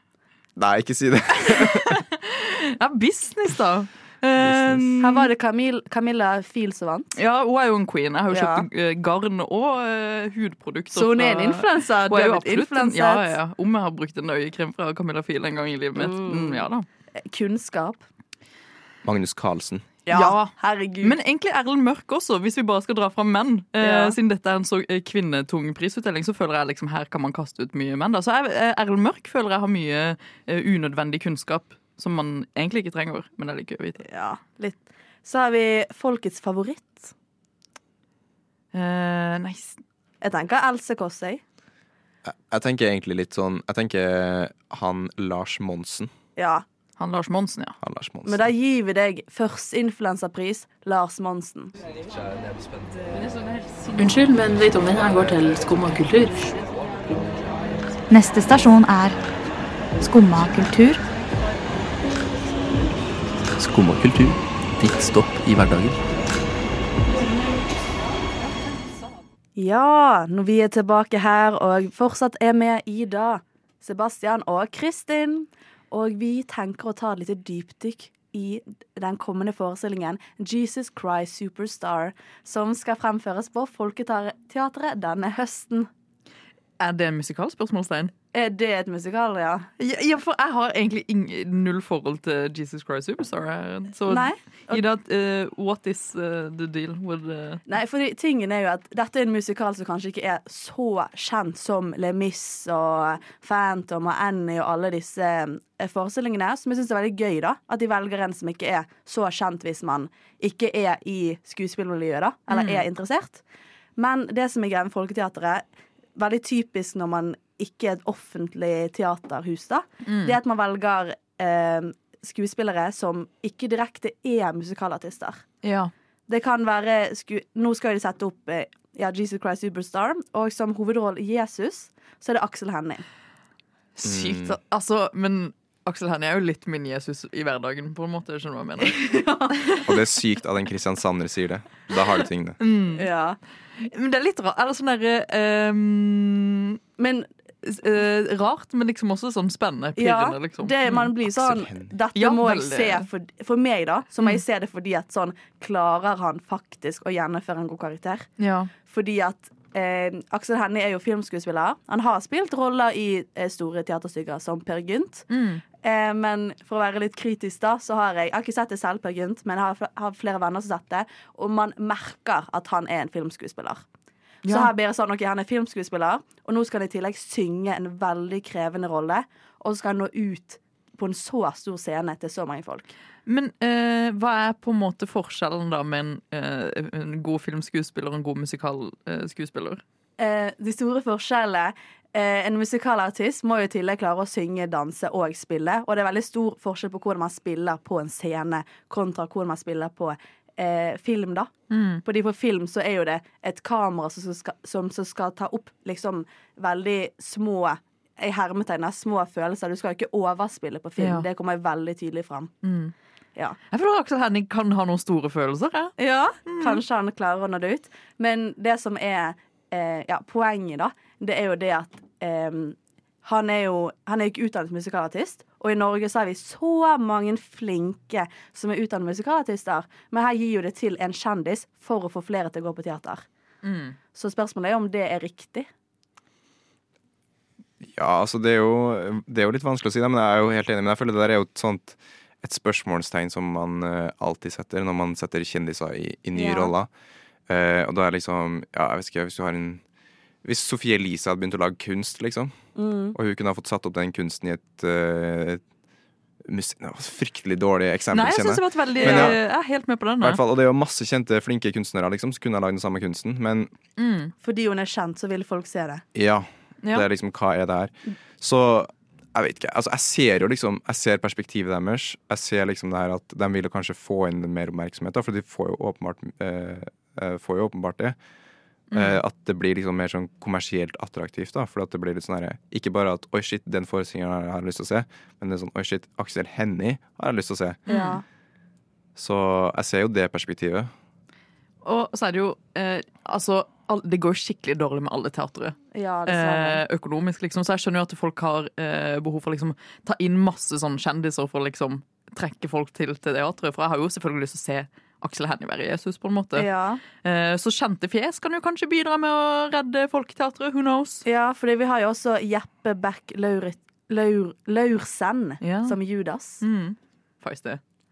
Nei, ikke si det. Ja, business, da. Eh, Business. Her var det Camille, Camilla Fiel som vant. ja, hun er jo en queen. Jeg har jo Ja. kjøpt eh, garn og eh, hudprodukter. Så hun er fra- en influenser. Du Hun er har jo blitt absolutt en- influenset. Ja, ja, ja. Om jeg har brukt en øyekrem fra Camilla Fiel en gang i livet mitt. Mm, ja da. Kunnskap. Magnus Carlsen. Ja. herregud. Men egentlig Erlend Mørk også, hvis vi bare skal dra fram menn. Eh, Ja. Siden dette er en så eh, kvinnetung prisutdeling, så føler jeg liksom her kan man kaste ut mye menn. Da. Så jeg, eh, Erlend Mørk føler jeg har mye eh, unødvendig kunnskap som man egentlig ikke trenger. Men det er litt gøy å vite. ja, litt. Så har vi folkets favoritt. Eh, nei, s- Jeg tenker Else Kåssøy. Jeg tenker egentlig litt sånn Jeg tenker han Lars Monsen. Ja, han Lars Monsen, ja. Han Lars Monsen. men da gir vi deg først influenserpris, Lars Monsen. Unnskyld, men Veitongen her går til skum og kultur. Neste stasjon er Skumma kultur. Skum og kultur. Ditt stopp i hverdagen. Ja, når vi er tilbake her og fortsatt er med Ida, Sebastian og Kristin. Og vi tenker å ta et lite dypdykk i den kommende forestillingen Jesus Christ Superstar, som skal fremføres på Folketeatret denne høsten. Er det en musikalspørsmålstegn? Eh, Er det et musikal, ja? Ja, ja, for jeg har egentlig ing- null forhold til Jesus Christ Superstar. her, Så Nei. Ida, eh, what is eh, the deal with eh, Nei, for tingen er jo at dette er en musikal som kanskje ikke er så kjent som Le Mis og Phantom og Annie og alle disse eh, forestillingene, som jeg syns er veldig gøy, da. At de velger en som ikke er så kjent hvis man ikke er i skuespillmiljøet, da. Eller er interessert. Men det som er greia med Folketeatret, veldig typisk når man ikke er et offentlig teaterhus, da, det er at man velger eh, skuespillere som ikke direkte er musikalartister. Ja. Det kan være sku Nå skal de sette opp eh, ja, Jesus Christ Superstar, og som hovedrolle Jesus, så er det Aksel Hennie. Sykt. Altså, men Aksel Hennie er jo litt min Jesus i hverdagen, på en måte. Jeg skjønner hva jeg mener. Og det er sykt at en Christian Sanner sier det. Da har du tingene. Mm. Ja. Men det er litt rart. Eller sånn derre ehm, Men s- eh, Rart, men liksom også sånn spennende. ja, Pirrende, liksom. det, man blir sånn Hennie. Dette Ja, må jeg veldig. Mm. se for, for meg, da. Så må jeg se det fordi at sånn Klarer han faktisk å gjennomføre en god karakter? Ja. Fordi at eh, Aksel Hennie er jo filmskuespiller. Han har spilt roller i eh, store teaterstykker som Per Gynt. Eh, men for å være litt kritisk, da, så har jeg, jeg har ikke sett det selv, Per Gynt, men jeg har, fl- har flere venner som har sett det, og man merker at han er en filmskuespiller. Så Ja. her blir det sånn ok, han er filmskuespiller, og nå skal han i tillegg synge en veldig krevende rolle, og så skal han nå ut på en så stor scene til så mange folk. Men eh, hva er på en måte forskjellen da med en, eh, en god filmskuespiller og en god musikalskuespiller? eh, de store forskjellene eh, En musikalartist må jo i tillegg klare å synge, danse og spille. Og det er veldig stor forskjell på hvordan man spiller på en scene kontra hvordan man spiller på eh, film. da Fordi På film så er jo det et kamera som skal, som, som skal ta opp liksom veldig små i hermetegn da, små følelser. Du skal jo ikke overspille på film. Ja. Det kommer veldig tydelig fram. Ja. Jeg føler Aksel Hennie kan ha noen store følelser. jeg. Ja, Mm. kanskje han klarer å nå det ut. Men det som er eh, ja, poenget, da, det er jo det at eh, han er jo han er jo ikke utdannet musikalartist, og i Norge så har vi så mange flinke som er utdannet musikalartister, men her gir jo det til en kjendis for å få flere til å gå på teater. Mm. Så spørsmålet er om det er riktig. Ja, altså det er, jo, det er jo litt vanskelig å si det, men jeg er jo helt enig. Men jeg føler det der er jo et sånt et spørsmålstegn som man eh, alltid setter når man setter kjendiser i, i nye Ja. roller. Eh, og da er liksom Ja, jeg vet ikke, hvis du har en Hvis Sophie Elise hadde begynt å lage kunst, liksom, Mm. og hun kunne ha fått satt opp den kunsten i et, eh, et muse- det var et fryktelig dårlig eksempel, Nei, jeg synes det var et veldig Men ja. eh, Jeg er helt med på den. I da. hvert fall, og det er jo masse kjente, flinke kunstnere liksom, som kunne ha lagd den samme kunsten, men Fordi hun er kjent, så vil folk se det. ja. Ja. Det er liksom, hva er det her? Så jeg vet ikke. Altså, jeg ser jo liksom Jeg ser perspektivet deres. Jeg ser liksom det her at de vil jo kanskje få inn mer oppmerksomhet, da, for de får jo åpenbart, eh, eh, får jo åpenbart det. Mm. Eh, at det blir liksom mer sånn kommersielt attraktivt. da For at det blir litt sånn her, Ikke bare at 'oi, shit, den forestillingen her har jeg lyst til å se', men det er sånn 'oi, shit, Aksel Hennie har jeg lyst til å se'. Mm. Ja. Så jeg ser jo det perspektivet. Og så er det jo eh, Altså, all, det går skikkelig dårlig med alle teatre. Ja, dessverre. Eh, økonomisk, liksom. Så jeg skjønner jo at folk har eh, behov for å liksom, ta inn masse sånne kjendiser for å liksom trekke folk til, til teatret. For jeg har jo selvfølgelig lyst til å se Aksel Hennie være Jesus, på en måte. ja. Eh, så kjente fjes kan jo kanskje bidra med å redde folketeatret. Who knows? Ja, fordi vi har jo også Jeppe Beck Laur Laur Laursen Ja. som Judas. Mm. Feisty.